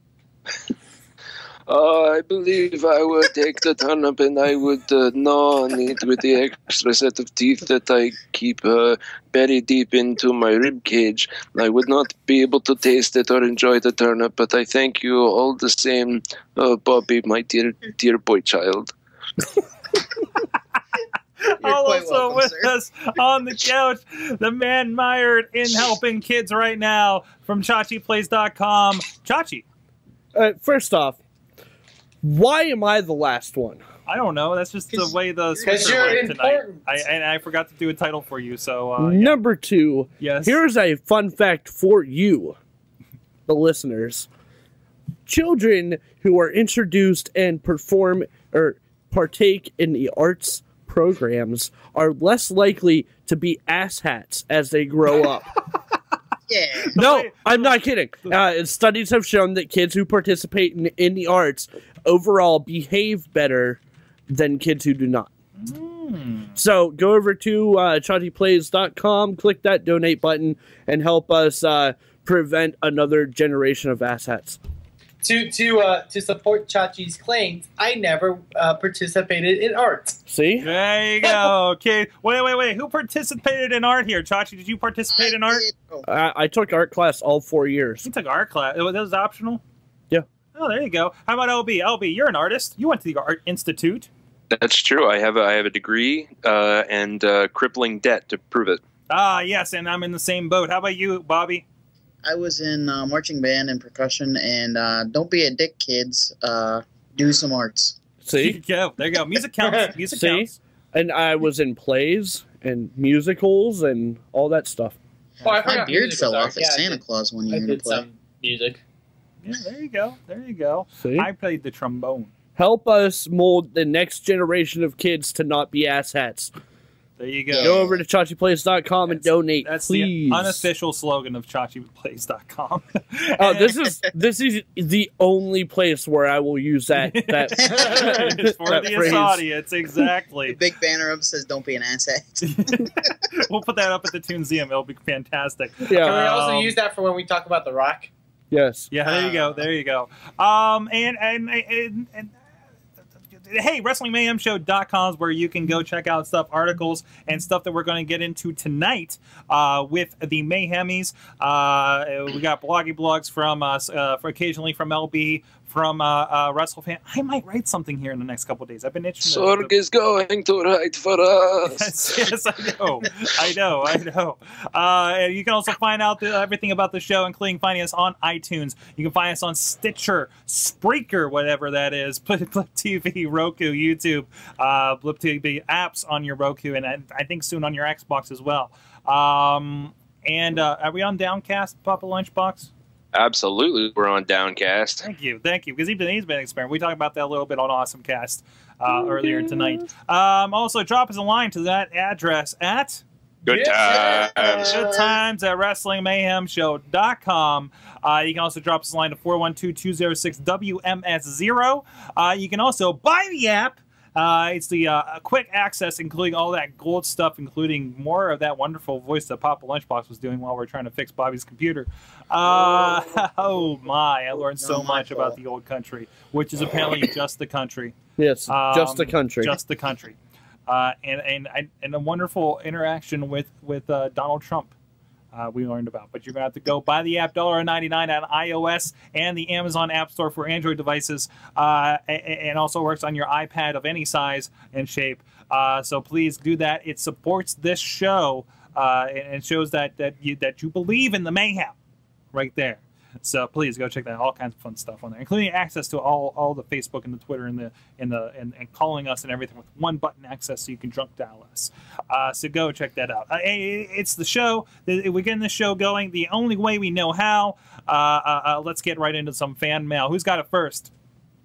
Oh, I believe I would take the turnip and I would uh, gnaw on it with the extra set of teeth that I keep uh, buried deep into my rib cage. I would not be able to taste it or enjoy the turnip, but I thank you all the same, uh, Bobby, my dear, dear boy child. You're also welcome, with sir. us on the couch, the man mired in helping kids right now from ChachiPlays.com. Chachi, Uh, first off, why am I the last one? I don't know. That's just the way the 'Cause scripts are you're written tonight. I, and I forgot to do a title for you, so uh, yeah. Number two, yes. here's a fun fact for you, the listeners. Children who are introduced and perform or partake in the arts programs are less likely to be asshats as they grow up. Yeah. No, I'm not kidding. Uh, studies have shown that kids who participate in, in the arts overall behave better than kids who do not. Hmm. So go over to uh, chachiplays.com, click that donate button, and help us uh, prevent another generation of asshats. To to uh, to support Chachi's claims, I never uh, participated in art. See? There you go. Okay. Wait, wait, wait. Who participated in art here? Chachi, did you participate in art? did- I, I took art class all four years. You took art class. That was optional? Yeah. Oh, there you go. How about LB? LB, you're an artist. You went to the Art Institute. That's true. I have a, I have a degree uh, and uh, crippling debt to prove it. Ah, yes, and I'm in the same boat. How about you, Bobby? I was in uh, marching band and percussion, and uh, don't be a dick, kids. Uh, do some arts. There you See? go. There you go. Music counts. Music See? counts. And I was in plays and musicals and all that stuff. Oh, I My beard fell off at Yeah, Santa did- Claus one year in a did play. some music. Yeah, there you go. There you go. See? I played the trombone. Help us mold the next generation of kids to not be asshats. There you go. Go over to chachiplays.com and donate, That's please. the unofficial slogan of chachiplays.com. Oh, this is this is the only place where I will use that that, for that the phrase. audience, The exactly. big banner up says "Don't be an asshat." we'll put that up at the Tuneseum. It'll be fantastic. Can we Yeah. also Um, use that for when we talk about The Rock? Yes. Yeah, there you go. There you go. Um, and and and. and Hey, WrestlingMayhemShow.com is where you can go check out stuff, articles, and stuff that we're going to get into tonight uh, with the Mayhemies. Uh, we got bloggy blogs from us, uh, for occasionally from LB, from uh, uh, WrestleFan. I might write something here in the next couple of days. I've been itching. Sorg is going to write for us. yes, yes, I know, I know, I know. Uh, and you can also find out the, everything about the show, including finding us on iTunes. You can find us on Stitcher, Spreaker, whatever that is, Blip, Blip TV, Roku, YouTube, uh, Blip TV apps on your Roku, and I, I think soon on your Xbox as well. Um, and uh, are we on Downcast, Papa Lunchbox? Absolutely, we're on Downcast. Thank you, thank you, because he's he's been experimenting. We talked about that a little bit on Awesome Cast uh, earlier tonight. Um, also, drop us a line to that address at Good Yeah. times. good times at WrestlingMayhemShow.com. Uh, you can also drop us a line to 412-206-WMS0. Uh, you can also buy the app. Uh, it's the uh, quick access, including all that gold stuff, including more of that wonderful voice that Papa Lunchbox was doing while we are trying to fix Bobby's computer. Uh, oh my! I learned so much about the old country, which is apparently just the country. Yes. just the Um, country. Just the country. Uh, and, and and and a wonderful interaction with with uh, Donald Trump. Uh, we learned about, but you're gonna have to go buy the app $1.99 on iOS and the Amazon App Store for Android devices, uh, and also works on your iPad of any size and shape. Uh, so please do that. It supports this show uh, and and shows that that you that you believe in the mayhem, right there. So please go check that. out. All kinds of fun stuff on there, including access to all, all the Facebook and the Twitter and the and the and, and calling us and everything with one button access, so you can drunk dial us. Uh, so go check that out. Uh, it- it's the show. We're getting the show going the only way we know how. Uh, uh, uh, let's get right into some fan mail. Who's got it first?